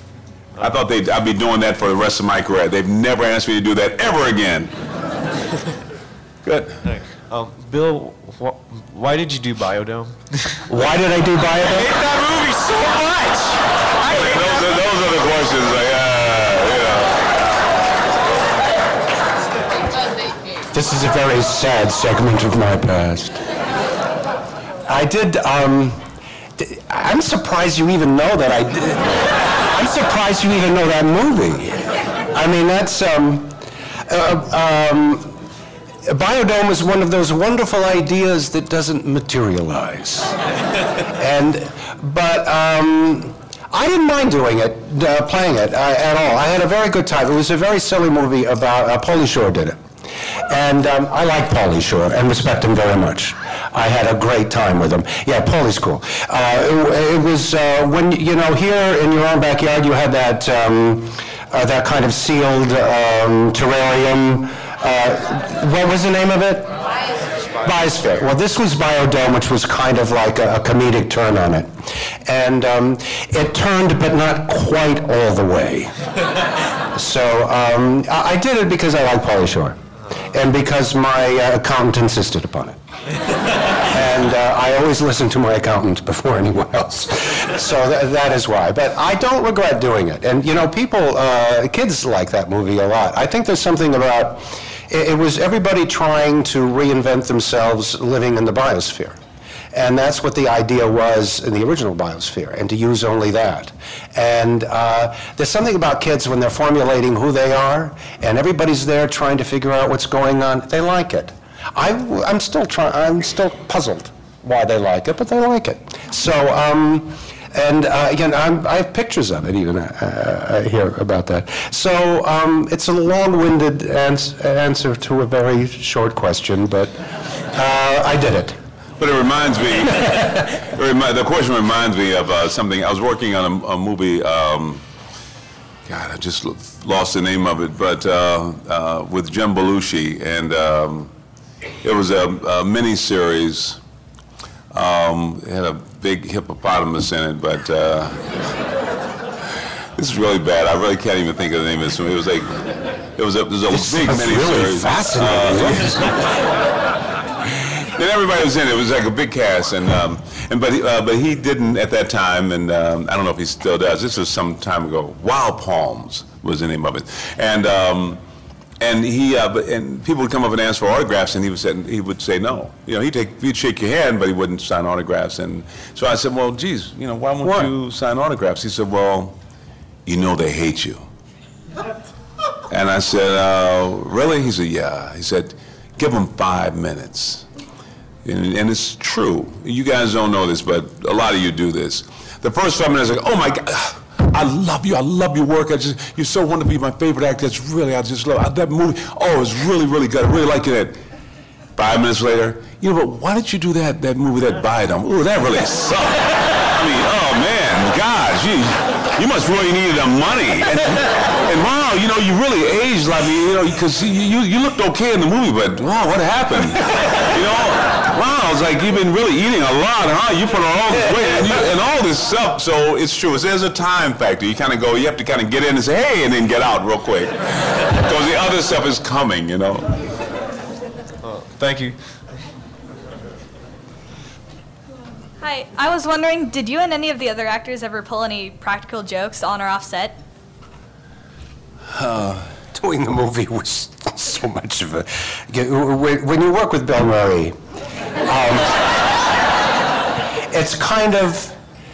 I thought they'd, I'd be doing that for the rest of my career. They've never asked me to do that ever again. Good. Thanks. Um, Bill, wh- why did you do Biodome? Why did I do Biodome? I hate that movie so much. I hate those, are, those are the questions. Like, uh, you know. This is a very sad segment of my past. I did. Um, I'm surprised you even know that I. Did. I'm surprised you even know that movie. I mean, that's. Um, uh, um, Biodome is one of those wonderful ideas that doesn't materialize. and, but um, I didn't mind doing it, uh, playing it uh, at all. I had a very good time. It was a very silly movie about. Uh, Pauly Shore did it. And um, I like Pauly Shore and respect him very much. I had a great time with them. Yeah, Pauly's cool. Uh, it, it, was uh, when, you know, here in your own backyard, you had that, um, uh, that kind of sealed um, terrarium. Uh, what was the name of it? Biosphere. Well, this was Biodome, which was kind of like a, a comedic turn on it. And um, it turned, but not quite all the way. So um, I, I did it because I like Pauly Shore and because my uh, accountant insisted upon it. and uh, I always listen to my accountant before anyone else. So th- that is why. But I don't regret doing it. And, you know, people, uh, kids like that movie a lot. I think there's something about, it, it was everybody trying to reinvent themselves living in the biosphere. And that's what the idea was in the original biosphere, and to use only that. And uh, there's something about kids when they're formulating who they are, and everybody's there trying to figure out what's going on. They like it. I, am still trying. I'm still puzzled why they like it, but they like it. So. Um, and uh, again, I'm, i have pictures of it even uh, here about that. So um, it's a long-winded ans- answer to a very short question, but uh, I did it. But it reminds me, it remi- the question reminds me of uh, something. I was working on a, a movie, um, God, I just lost the name of it, but uh, uh, with Jim Belushi, and um, it was a, a mini series. Um, it had a big hippopotamus in it, but uh, this is really bad. I really can't even think of the name of it. It was like, it was a, it was a This big mini really series. fascinating. and everybody was in it. It was like a big cast, and um, and but he, uh, but he didn't at that time, and um, I don't know if he still does. This was some time ago. Wild Palms was the name of it, and um, and he uh, and people would come up and ask for autographs, and he would say he would say no. You know, he'd take he'd shake your hand, but he wouldn't sign autographs. And so I said, well, geez, you know, why won't you sign autographs? He said, well, you know they hate you. And I said, uh, really? He said, yeah. He said, give them five minutes. and, and it's true. You guys don't know this, but a lot of you do this. The first five minutes, like, oh my God, I love you. I love your work. I just, you're so wonderful. You're my favorite actor. It's really, I just love that movie. Oh, it's really, really good. I really like it. Five minutes later, you know, but why did you do that that movie, that Biodome? Ooh, that really sucked. I mean, oh man, gosh, you, you must really needed the money. And, and wow, you know, you really aged like me, you know, because you, you, you looked okay in the movie, but wow, what happened? You know, wow, it's like you've been really eating a lot, huh? You put on all this weight and, you, and all this stuff. So it's true. It's, there's a time factor. You kind of go, you have to kind of get in and say, hey, and then get out real quick. Because the other stuff is coming, you know. Thank you. Hi, I was wondering, did you and any of the other actors ever pull any practical jokes on or off set? Uh, doing the movie was so much of a. When when you work with Bill Murray, um, it's kind of.